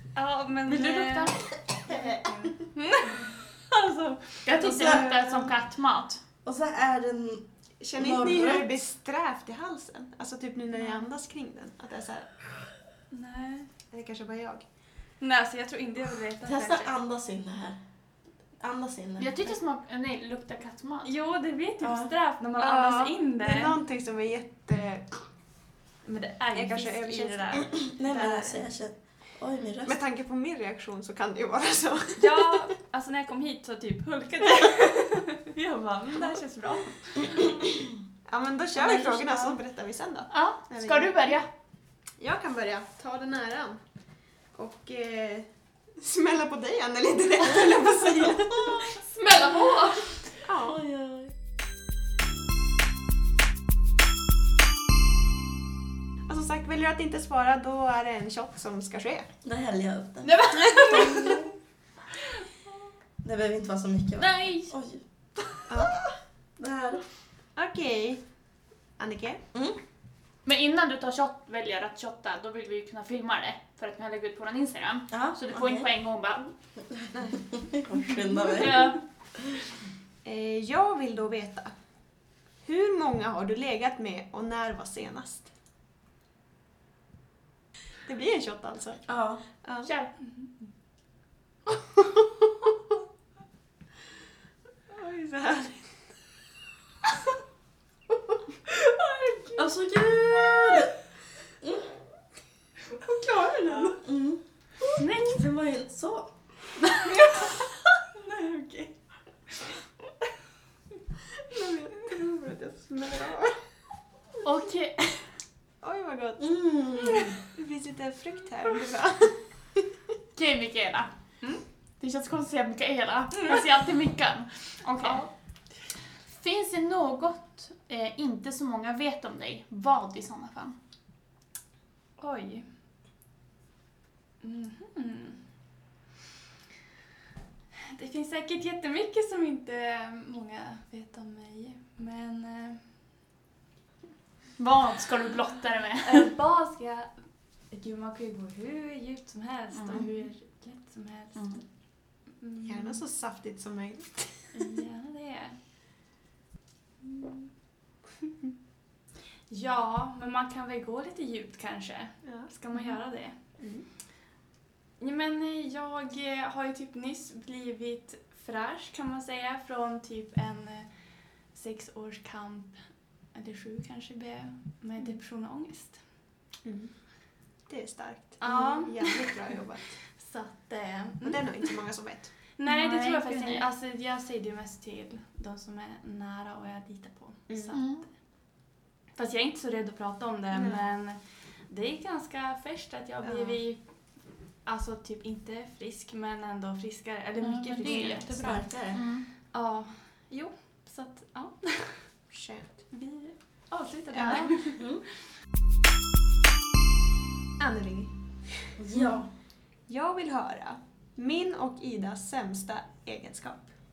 Ja, men... Vill du eh, lukta? Alltså, Jag tyckte det luktade som kattmat. Och så är den... Känner inte ni hur Morgon. det blir strävt i halsen? Alltså typ nu när ni andas kring den. Att det är så här, nej. det är kanske bara jag. Nej, alltså jag tror inte jag vill veta. Testa kanske. andas in det här. Andas in det. Jag tyckte smak... Nej, lukta kattmat. Jo, det blir typ Ja. straff när man Ja, andas in det. Det är någonting som är jätte... Men det är ju Jag kanske fisk i det där. Nej men Där. alltså jag känner... Oj min röst. Med tanke på min reaktion så kan det ju vara så. Ja, alltså när jag kom hit så typ hulkade jag. Jag bara, men det här känns bra. Ja men då kör Ja, vi men då frågorna kör vi. så berättar vi sen då. Ja, ska du börja? Jag kan börja. Ta den äran. Och eh, smälla på dig Anneli direkt höll jag på att säga. Smälla på! Ja. Oj, oj, oj. väljer att inte svara då är det en chock som ska ske. Där häller jag upp den. Nej, Det behöver inte vara så mycket va? Nej! Oj. Ja. Det här. Okej. Annike? Men innan du tar shot, väljer att shotta, då vill vi ju kunna filma det för att kunna lägga ut på vår Instagram. Ja, Så du får inte på okej. en gång bara... Skynda mig. Ja. Eh, jag vill då veta. Hur många har du legat med och när var senast? Det blir en shot alltså. Ja. Ja. Kör! Oj, så här. Alltså gud! Hon klarar den. Mm. Nej! Den var ju inte så. Nej, okej. Nej, men Jag tror att jag smäller av. Okej. Oj, vad gott. Mm. Det finns lite frukt här. Det är bra. Okej Mikaela. Mm. Det känns konstigt att säga Mikaela. Jag säger alltid Mickan. Mm. Okej. Finns det något eh, inte så många vet om dig? Vad i sådana fall? Oj. Mhm. Det finns säkert jättemycket som inte många vet om mig. Men eh, Vad ska du blotta det med? Eh, vad ska jag... Gud, man kan ju gå hur djupt som helst och Mm. hur lätt som helst. Mm. Mm. Gärna så saftigt som möjligt. Gärna det. Mm. Ja, men man kan väl gå lite djupt kanske. Ja. Ska man Mm. göra det? Mm. Ja, men eh, jag eh, har ju typ nyss blivit fräsch kan man säga från typ en eh, sex års kamp, eller sju kanske det blev, med depression och ångest. Det är starkt. Ja. Mm, Jävligt bra jobbat. Så att, eh, Men det är nog inte många som vet. Nej, det Nej, tror jag gud, faktiskt nej. inte. Alltså, jag säger det ju mest till de som är nära och jag litar på. Mm. Så. Fast jag är inte så rädd att prata om det, Nej. men det är ganska färskt att jag har Ja. blivit, alltså typ inte frisk, men ändå friskare. Eller Ja, mycket men det är friskare. jättebra. Så- Starkare. Mm. Ja, jo. Så att, ja, Skönt. vi avslutar Ja. där. Mm. Anneli, Ja. jag vill höra min och Idas sämsta egenskap.